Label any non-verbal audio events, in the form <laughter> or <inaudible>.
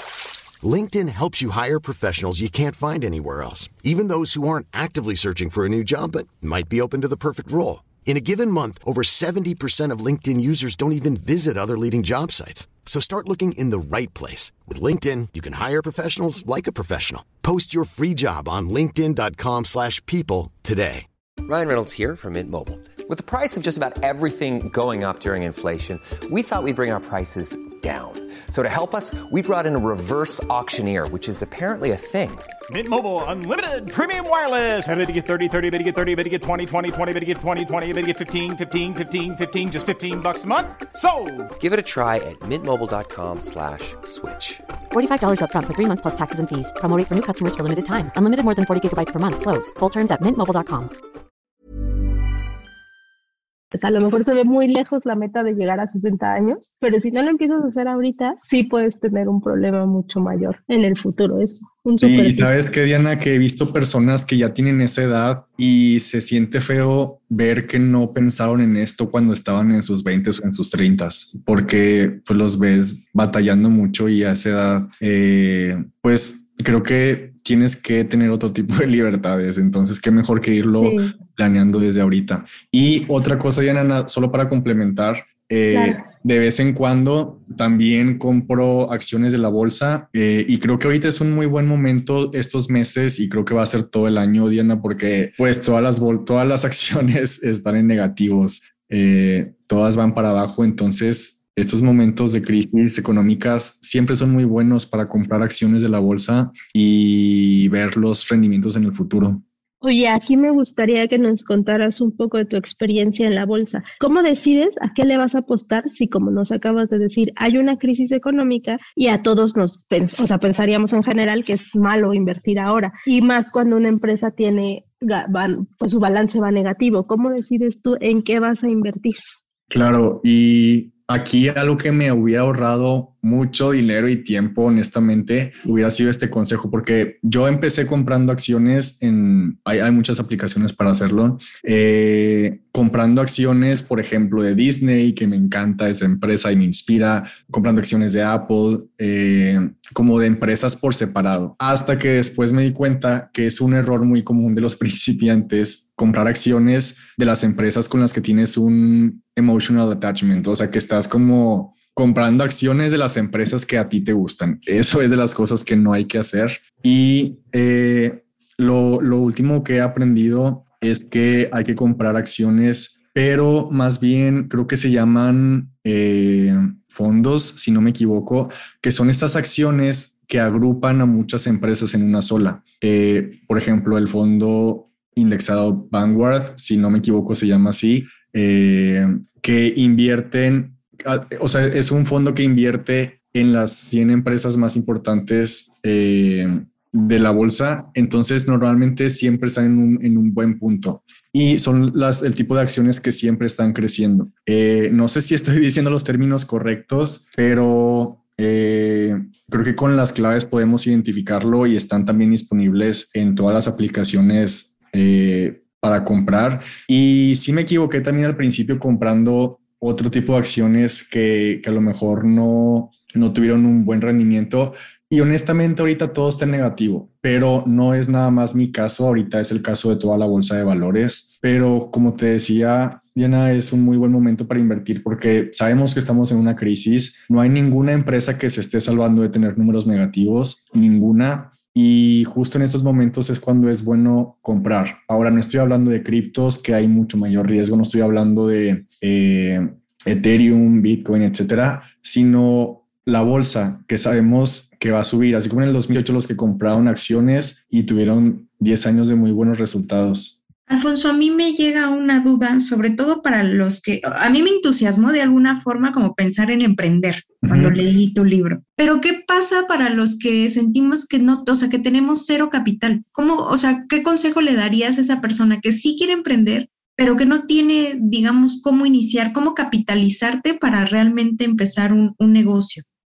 LinkedIn helps you hire professionals you can't find anywhere else, even those who aren't actively searching for a new job but might be open to the perfect role. In a given month, over 70% of LinkedIn users don't even visit other leading job sites. So start looking in the right place. With LinkedIn, you can hire professionals like a professional. Post your free job on linkedin.com slash people today. Ryan Reynolds here from Mint Mobile. With the price of just about everything going up during inflation, we thought we'd bring our prices down. So to help us, we brought in a reverse auctioneer, which is apparently a thing. Mint Mobile unlimited premium wireless. Ready to get 30, 30, bit to get 30, bit to get 20, 20, 20, bit to get 20, 20, bit to get 15, 15, 15, 15 just 15 bucks a month. So, Give it a try at mintmobile.com/switch. slash $45 up front for 3 months plus taxes and fees. Promo rate for new customers for limited time. Unlimited more than 40 gigabytes per month slows. Full terms at mintmobile.com. Pues a lo mejor se ve muy lejos la meta de llegar a 60 años, pero si no lo empiezas a hacer ahorita, sí puedes tener un problema mucho mayor en el futuro. Es un Sí, súper y sabes que Diana, que he visto personas que ya tienen esa edad y se siente feo ver que no pensaron en esto cuando estaban en sus 20 o en sus 30, porque pues, los ves batallando mucho y a esa edad, eh, pues creo que tienes que tener otro tipo de <laughs> libertades. Entonces, qué mejor que irlo Sí. Planeando desde ahorita. Y otra cosa, Diana, na- solo para complementar, eh, Claro. de vez en cuando también compro acciones de la bolsa eh, y creo que ahorita es un muy buen momento estos meses y creo que va a ser todo el año, Diana, porque pues todas las, todas las <laughs> acciones están en negativos, eh, todas van para abajo, entonces estos momentos de crisis económicas siempre son muy buenos para comprar acciones de la bolsa y ver los rendimientos en el futuro. Oye, aquí me gustaría que nos contaras un poco de tu experiencia en la bolsa. ¿Cómo decides a qué le vas a apostar si, como nos acabas de decir, hay una crisis económica y a todos nos, o sea, pensaríamos en general que es malo invertir ahora y más cuando una empresa tiene, pues su balance va negativo. ¿Cómo decides tú en qué vas a invertir? Claro, y aquí algo que me hubiera ahorrado mucho dinero y tiempo, honestamente, hubiera sido este consejo, porque yo empecé comprando acciones en, hay, muchas aplicaciones para hacerlo, eh, comprando acciones, por ejemplo, de Disney, que me encanta esa empresa y me inspira, comprando acciones de Apple, eh, como de empresas por separado, hasta que después me di cuenta que es un error muy común de los <laughs> principiantes comprar acciones de las empresas con las que tienes un emotional attachment, o sea, que estás como comprando acciones de las empresas que a ti te gustan. Eso es de las cosas que no hay que hacer. Y eh, lo, lo último que he aprendido es que hay que comprar acciones, pero más bien creo que se llaman eh, fondos, si no me equivoco, que son estas acciones que agrupan a muchas empresas en una sola. Eh, por ejemplo, el fondo indexado Vanguard, si no me equivoco, se llama así, eh, que invierten, ah, o sea, es un fondo que invierte en las 100 empresas más importantes eh, de la bolsa. Entonces, normalmente siempre están en un, en un buen punto y son las, el tipo de acciones que siempre están creciendo. Eh, no sé si estoy <laughs> diciendo los términos correctos, pero creo que con las claves podemos identificarlo y están también disponibles en todas las aplicaciones para comprar. Y sí me equivoqué también al principio comprando otro tipo de acciones que, que a lo mejor no, no tuvieron un buen rendimiento. Y honestamente ahorita todo está negativo, pero no es nada más mi caso, ahorita es el caso de toda la bolsa de valores, pero como te decía, Diana, es un muy buen momento para invertir porque sabemos que estamos en una crisis, no hay ninguna empresa que se esté salvando de tener números negativos, ninguna, y justo en estos momentos es cuando es bueno comprar. Ahora no estoy hablando de criptos, que hay mucho mayor riesgo, no estoy hablando de eh, Ethereum, Bitcoin, etcétera, sino la bolsa que sabemos que va a subir, así como en el 2008 los que compraron acciones y tuvieron 10 años de muy buenos resultados. Alfonso, a mí me llega una duda, sobre todo para los que, a mí me entusiasmó de alguna forma como pensar en emprender cuando leí tu libro. Pero ¿qué pasa para los que sentimos que no, o sea, que tenemos cero capital? ¿Cómo, o sea, qué consejo le darías a esa persona que sí quiere emprender, pero que no tiene, digamos, cómo iniciar, cómo capitalizarte para realmente empezar un, un negocio?